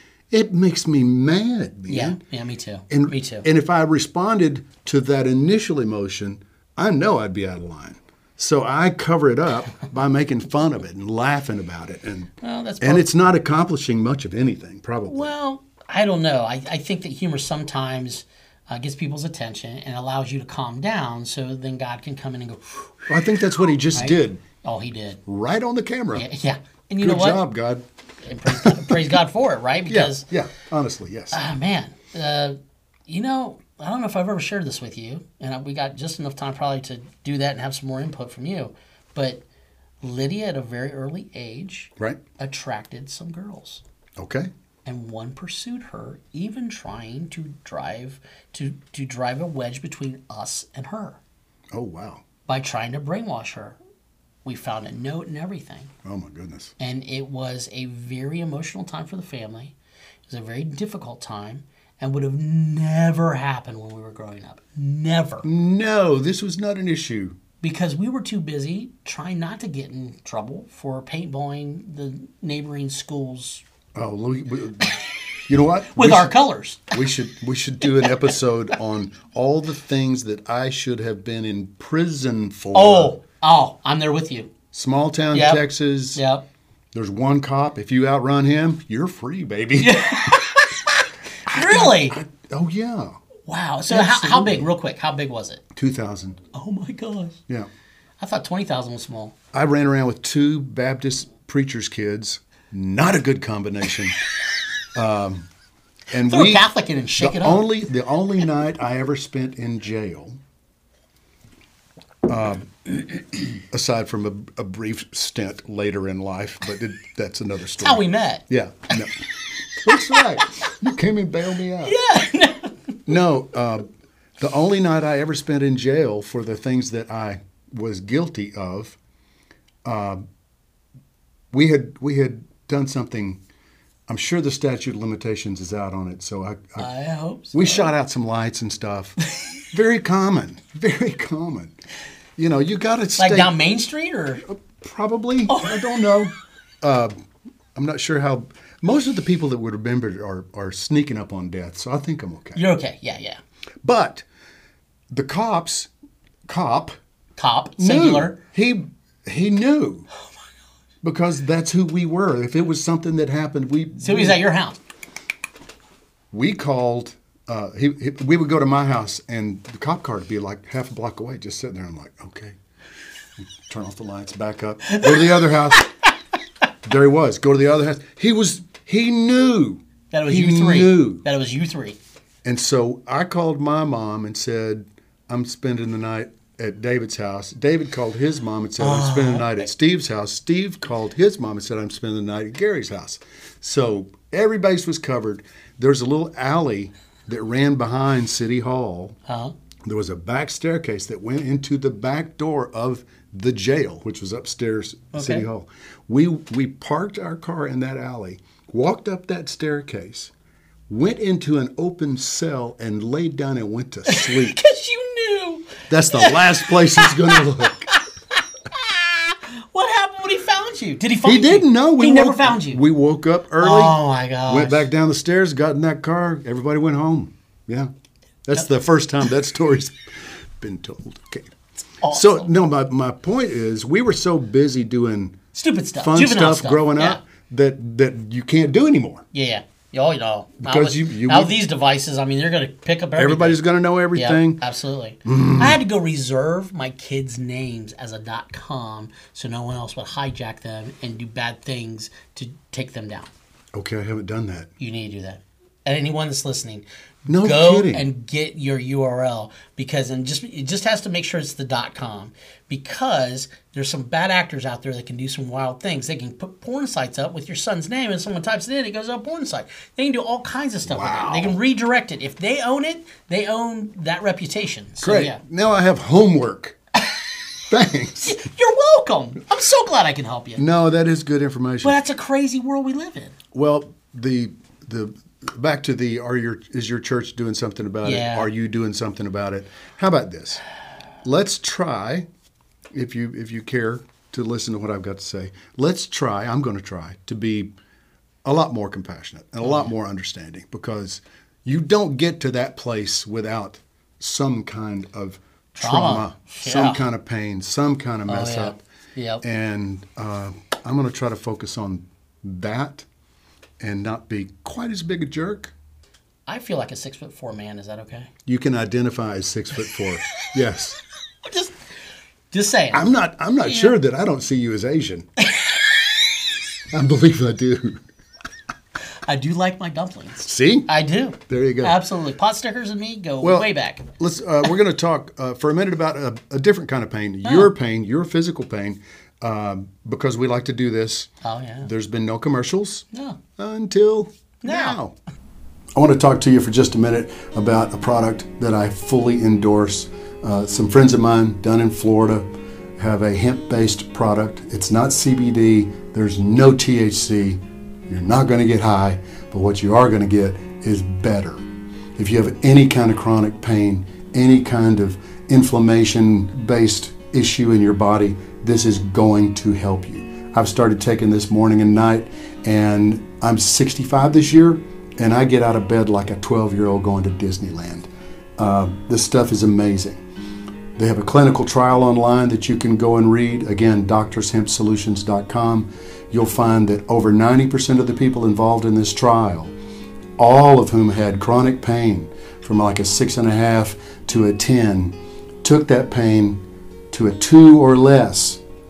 it makes me mad, man. Yeah. Yeah, me too. And, me too. And if I responded to that initial emotion, I know I'd be out of line. So I cover it up by making fun of it and laughing about it, and Well, that's and it's not accomplishing much of anything, probably. Well, I don't know. I, I think that humor sometimes uh, gets people's attention and allows you to calm down so then God can come in and go, Well, I think that's what he just did, oh, he did. right on the camera. Yeah. yeah. And you know Good what? job, God. And praise, God, praise God for it, right? Yeah, Because yeah. Honestly, yes. Ah, man. Uh, you know, I don't know if I've ever shared this with you, and I- we got just enough time probably to do that and have some more input from you. But Lydia, at a very early age, right. attracted some girls, Okay. and one pursued her, even trying to drive to to drive a wedge between us and her Oh wow. by trying to brainwash her. We found a note and everything Oh my goodness. and it was a very emotional time for the family. It was a very difficult time and would have never happened when we were growing up. Never. No, this was not an issue. Because we were too busy trying not to get in trouble for paintballing the neighboring schools Oh, we, we, you know what? with we our should, colors. we should we should do an episode on all the things that I should have been in prison for. Oh, Oh, I'm there with you. Small town Yep. Texas. Yep. There's one cop. If you outrun him, you're free, baby. Really? Oh yeah, Wow. So how, how big? Real quick. How big was it? two thousand. Oh my gosh. Yeah, I thought twenty thousand was small. I ran around with two Baptist preachers' kids. Not a good combination. um, and Throw we a Catholic in and shake the it up. only the only night I ever spent in jail, um, aside from a, a brief stint later in life, but it, that's another story. how we met. Yeah. No. That's right. You came and bailed me out. Yeah. No, uh, the only night I ever spent in jail for the things that I was guilty of, uh, we had we had done something. I'm sure the statute of limitations is out on it, so I, I I hope so. we shot out some lights and stuff. very common, very common. You know, you got to stay Like Oh. down Main Street or Probably. I don't know. Uh, I'm not sure how. Most of the people that would remember it are, are sneaking up on death, so I think I'm okay. you're okay. Yeah, yeah. But the cops, cop, Cop, knew. singular. Oh He he knew. Because that's who we were. If it was something that happened, we So he's at your house. we called. Uh, he, he, we would go to my house, and the cop car would be like half a block away, just sitting there. I'm like, okay, turn off the lights, back up, go to the other house. there he was. Go to the other house. He was. He knew. That it was he you three. Knew. That it was you three. And so I called my mom and said, I'm spending the night at David's house. David called his mom and said, I'm spending the night at Steve's house. Steve called his mom and said, I'm spending the night at Gary's house. So every base was covered. There's a little alley that ran behind City Hall. Huh? There was a back staircase that went into the back door of the jail, which was upstairs at City Okay. Hall. We we parked our car in that alley, walked up that staircase, went into an open cell and laid down and went to sleep. Because you knew. That's the last place he's going to look. What happened when he found you? Did he find He you? didn't know. he never woke- found you. We woke up early. Oh, my gosh. Went back down the stairs, got in that car. Everybody went home. Yeah, that's the first time that story's been told. Okay. So awesome. no, my, my point is we were so busy doing Stupid stuff. fun Juvenile stuff, growing yeah. up that that you can't do anymore. Yeah, yeah. Oh, you know. Now Because with- you- you now would- these devices, I mean, they're going to pick up everything. Everybody's going to know everything. Mm. Yeah, absolutely. I had to go reserve my kids' names as a dot com so no one else would hijack them and do bad things to take them down. Okay, I haven't done that. You need to do that. And anyone that's listening, No go kidding. and get your URL because and just it just has to make sure it's the dot com because there's some bad actors out there that can do some wild things. They can put porn sites up with your son's name and someone types it in, it goes to a porn site. They can do all kinds of stuff with it. They can redirect it. If they own it, they own that reputation. So Great. yeah. Now I have homework. Thanks. You're welcome. I'm so glad I can help you. No, that is good information. But that's a crazy world we live in. Well, the the back to the are your is your church doing something about Yeah. it? Are you doing something about it? How about this? Let's try, if you if you care to listen to what I've got to say. Let's try. I'm going to try to be a lot more compassionate and a lot more understanding because you don't get to that place without some kind of trauma, Trauma. some Yeah. kind of pain, some kind of mess Oh, yeah. up. Yep. And uh, I'm going to try to focus on that and not be quite as big a jerk. I feel like a six foot four man. Is that okay? You can identify as six foot four. yes, I'm just, just saying. I'm not. I'm not sure that I don't see you as Asian. I believe I do. I do like my dumplings. See, I do. there you go. Absolutely. Pot stickers and me go Well, way back. Let's. Uh, we're going to talk uh, for a minute about a, a different kind of pain. Your pain, your physical pain, um, because we like to do this. Oh, yeah. There's been no commercials. No. until Now. now. I want to talk to you for just a minute about a product that I fully endorse. Uh, some friends of mine down in Florida have a hemp based product. It's not CBD, there's no THC. You're not going to get high, but what you are going to get is better. If you have any kind of chronic pain, any kind of inflammation based issue in your body, this is going to help you. I've started taking this morning and night, and I'm 65 this year, and I get out of bed like a 12 year old going to Disneyland. Uh, this stuff is amazing. They have a clinical trial online that you can go and read. Again, drshempsolutions.com. You'll find that over 90% of the people involved in this trial, all of whom had chronic pain from like a six and a half to a 10, took that pain to a two or less.